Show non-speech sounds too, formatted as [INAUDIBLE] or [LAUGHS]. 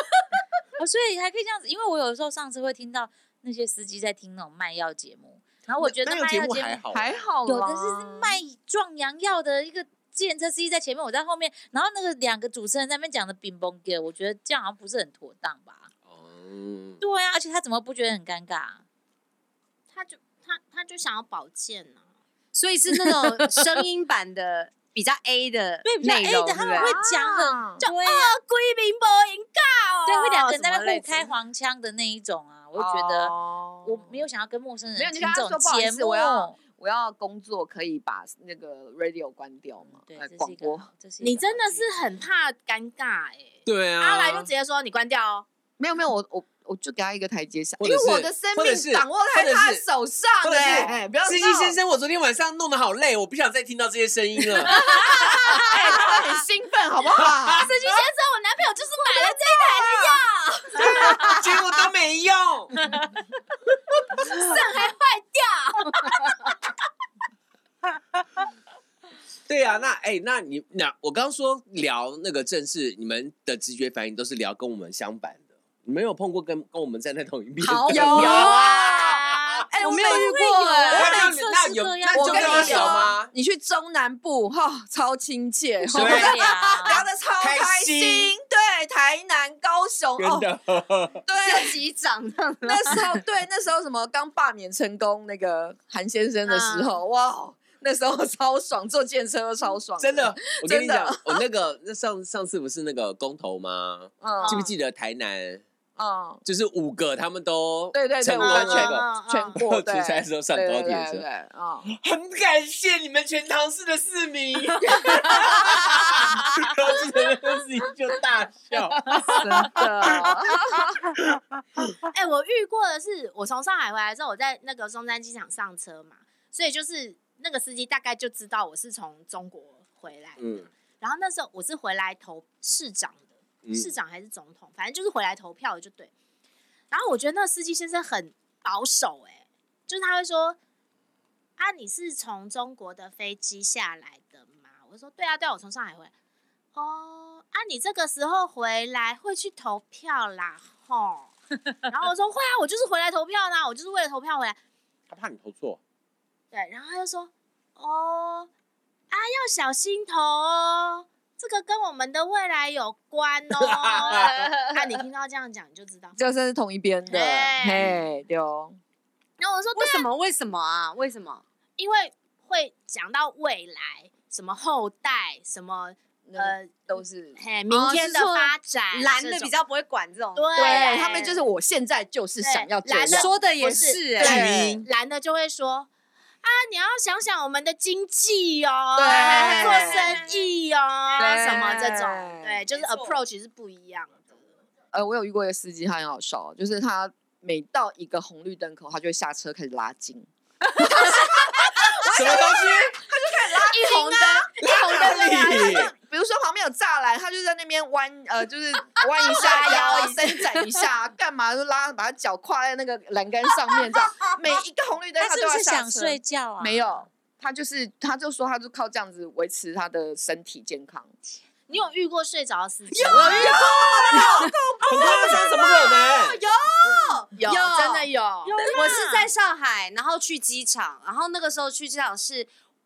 哦，所以还可以这样子，因为我有时候上车会听到那些司机在听那种卖药节目，然啊后我觉得那卖个药节目节目还好，啊还好有啦的是卖壮阳药的一个计程车司机在前面，我在后面，然后那个两个主持人在那边讲的冰崩给，我觉得这样好像不是很妥当吧？哦。对啊，而且他怎么不觉得很尴尬、啊他就他他就想要保健呢、所以是那种声音版的，比较 A 的对，比较内 A 容，的对他不们对会讲很啊对啊，啊。贵宾不哦应告哦对，会两个人在那什么边类互开似啊黄腔的那一种啊，我就觉得我没有想要跟陌生没有人你听跟他这种说不好意节思我要目。我要工作可以把那个 radio 关掉吗？对，呃这是广一个播好，这是一你个真好的建是议很怕尴尬哎、对啊，阿来就直接说你关掉哦，没有没有，我我我就给他一个台阶下，或因者为是我的生或者是命掌握在他的手上或者是哎，哎不要司机闹先生，我昨天晚上弄得好累，我不想再听到这些声音了。哎，他们很兴奋，好不好？司机先生，我男朋友就是买了这 [LAUGHS] 结果都没用。 [LAUGHS] 对啊，那哎、那你那我刚刚说聊那个正事，你们的直觉反应都是聊跟我们相反的，你们有碰过跟跟我们站在同一边的？ [LAUGHS] 好有个啊，哎，我我没没有啊遇有遇过过哎哎。那每就次那是有这样那我就跟跟我你聊说吗？你去中南部哈、超亲切，对对啊哈聊呀，的超开开心心。对，台南、高雄真哦，的， [LAUGHS] 对，机长，那时候对，那时候什么刚罢免成功那个韩先生的时嗯候，哇，哦那时候超爽，坐电车超爽，真的，我跟你真的讲，我那个那上上次不是那个公投吗？哦嗯记不记得台南嗯，就是五个，他们都对对对，成功我们那全个。嗯嗯全国出对，差的时候上高铁对是对吧对，啊，很感谢你们全唐市的市民， [LAUGHS] 然后记者那个事情就大笑。真的，哎、我遇过的是，我从上海回来之后，我在那个松山机场上车嘛，所以就是那个司机大概就知道我是从中国回来的。嗯然后那时候我是回来投市长的，嗯市长还是总统，反正就是回来投票的就对。然后我觉得那个司机先生很保守、哎，就是他会说：“啊，你是从中国的飞机下来的吗？”我就说：“对啊，对啊，我从上海回来。”哦，啊，你这个时候回来会去投票啦，吼。 [LAUGHS] 然后我说会啊，我就是回来投票啦，我就是为了投票回来。他怕你投错，对，然后他就说，哦，啊，要小心投哦，这个跟我们的未来有关 [LAUGHS] 哦。那、你听到这样讲，你就知道。就是是同一边的，哎嘿，对哦，然后我说对 [LAUGHS] 为，什么？为什么啊？为什么？因为会讲到未来，什么后代，什么呃，都是嘿，明天的哦是说发展，蓝这的种比较不会管这种，对对他们就是我现在就是想要这对蓝样的，说的也不是蓝哎居民蓝的就会说啊，你要想想我们的经济哦，对做生意哦，对什么这种，对，就是没错 approach 是不一样啊的。 [LAUGHS] 呃，我有遇过一个司机，他很好笑，就是他每到一个红绿灯口，他就会下车开始拉筋。什么东一红啊灯，西？哪里？比如说旁边有栅栏，他就在那边弯，呃，就是 [LAUGHS] 弯一下腰，伸展一下，干嘛就拉，把他脚跨在那个栏杆上面，这样。每一个红绿灯啊他都是要不是下想车。睡觉啊？没，有，他就是，他就说，他就靠这样子维持他的身体健 [LAUGHS] 康。你有遇过睡着的司机？有啊有，很夸张，怎么 [LAUGHS] 可能？有啊真的有，我是在上海，然后去机场，然后那个时候去机场是